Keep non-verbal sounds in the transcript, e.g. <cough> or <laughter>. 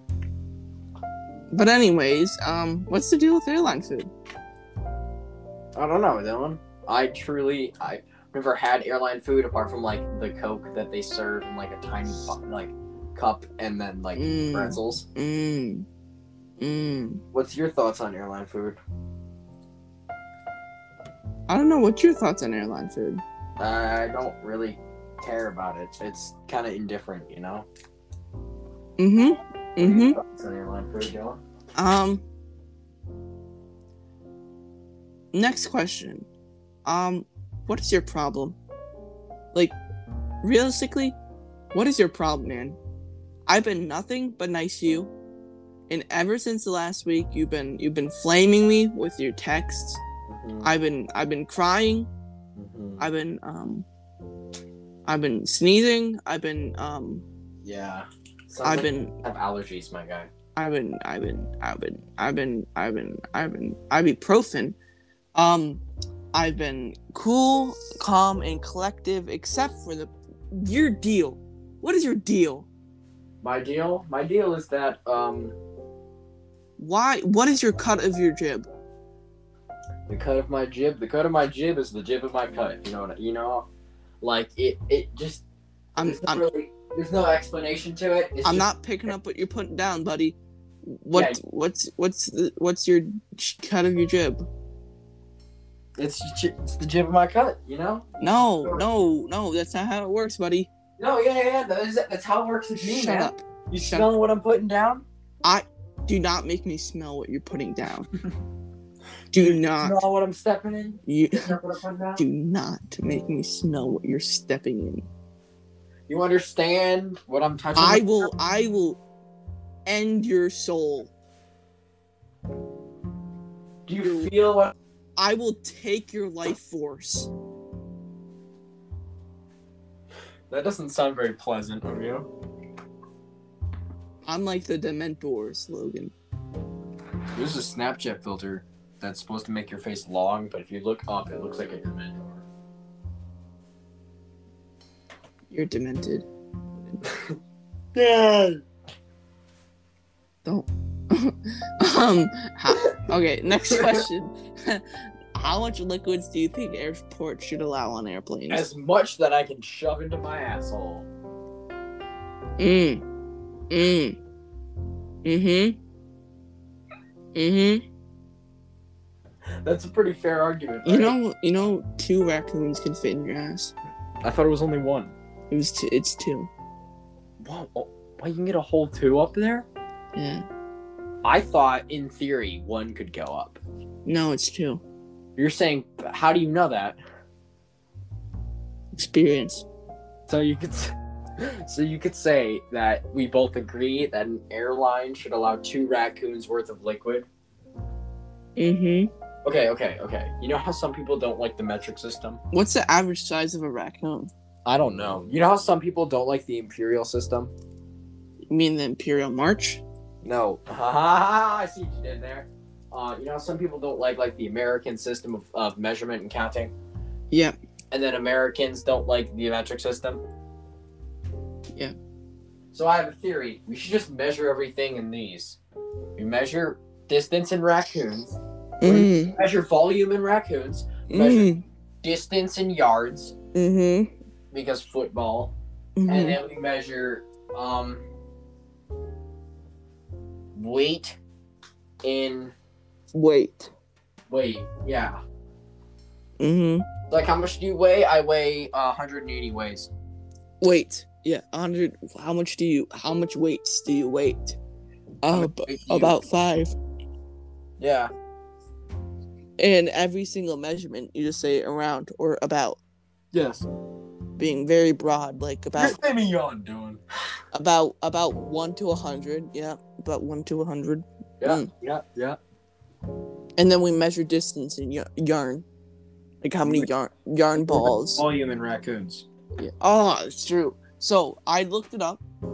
but anyways, um, what's the deal with airline food? I don't know, Dylan. I truly, I never had airline food apart from like the Coke that they serve in like a tiny bu- like cup and then like Mm. pretzels. Mmm. Mmm. What's your thoughts on airline food? I don't know. What's your thoughts on airline food? I don't really care about it. It's kind of indifferent, you know. Mm-hmm. Mm-hmm. Thoughts on airline food, Dylan? Um. Next question. Um, what is your problem? Like, realistically, what is your problem, man? I've been nothing but nice to you, and ever since the last week, you've been you've been flaming me with your texts. Mhm, I've been I've been crying. mhm. I've been um. I've been sneezing. I've been um. Yeah. Sounds I've like been you have allergies, my guy. I've been, I've been, I've been, I've been, I've been, I've been, ibuprofen. Um, I've been cool, calm, and collective, except for the your deal. What is your deal? My deal, my deal is that um Why? What is your cut of your jib? the cut of my jib, the cut of my jib is the jib of my cut. You know what I, you know, like it, it just I'm, there's, no I'm, really, there's no explanation to it. It's I'm just- not picking up what you're putting down, buddy. What, what's, what's, the, what's your j- cut of your jib? It's j- it's the jib of my cut, you know. No, no, no. That's not how it works, buddy. No, yeah, yeah, yeah. That's, that's how it works with me, Shut man. up. You Shut smelling what I'm putting down? Do not make me smell what you're putting <laughs> down. Do not. Smell what I'm stepping in? You You Smell what I'm putting down? do not make me smell what you're stepping in. You understand what I'm touching? I with? will I will end your soul. Do you feel what? I will take your life force. That doesn't sound very pleasant of you. I'm like the Dementors, Logan. There's a Snapchat filter that's supposed to make your face long, but if you look up, it looks like a Dementor. You're demented. Yeah. Don't. um. how- okay. Next question. <laughs> how much liquids do you think airports should allow on airplanes? As much that I can shove into my asshole. Mm. Mm. Mm-hmm. Mm-hmm. That's a pretty fair argument. You right? know. You know. Two raccoons can fit in your ass. I thought it was only one. It was. T- it's two. Whoa, oh, why you can get a whole two up there? Yeah. I thought, in theory, one could go up. No, it's two. You're saying, how do you know that? Experience. So you could, s- <laughs> so you could say that we both agree that an airline should allow two raccoons worth of liquid. Mm-hmm. Okay, okay, okay. You know how some people don't like the metric system? What's the average size of a raccoon? I don't know. You know how some people don't like the imperial system? You mean the Imperial March? No. <laughs> I see what you did there. Uh, you know how some people don't like like the American system of, of measurement and counting, Yeah. and then Americans don't like the metric system. Yeah. So I have a theory. We should just measure everything in these. We measure distance in raccoons. Mm. Measure volume in raccoons. Mm. Mm-hmm. Distance in yards Mm-hmm. because football. and Mm-hmm. then we measure um weight in Wait. weight yeah Mm-hmm. like how much do you weigh i weigh uh, 180 weighs Wait. Yeah. Hundred. How much do you? How much weights do you weight? Uh, much weight do you- about five. yeah And every single measurement, you just say around or about. yes being very broad, like about <laughs> Simeon doing? about about one to a hundred. Yeah, about one to a hundred. Yeah, Mm. yeah, yeah. And then we measure distance in y- yarn, like how many yarn yarn balls. Volume in raccoons. Yeah. Oh, it's true. So I looked it up.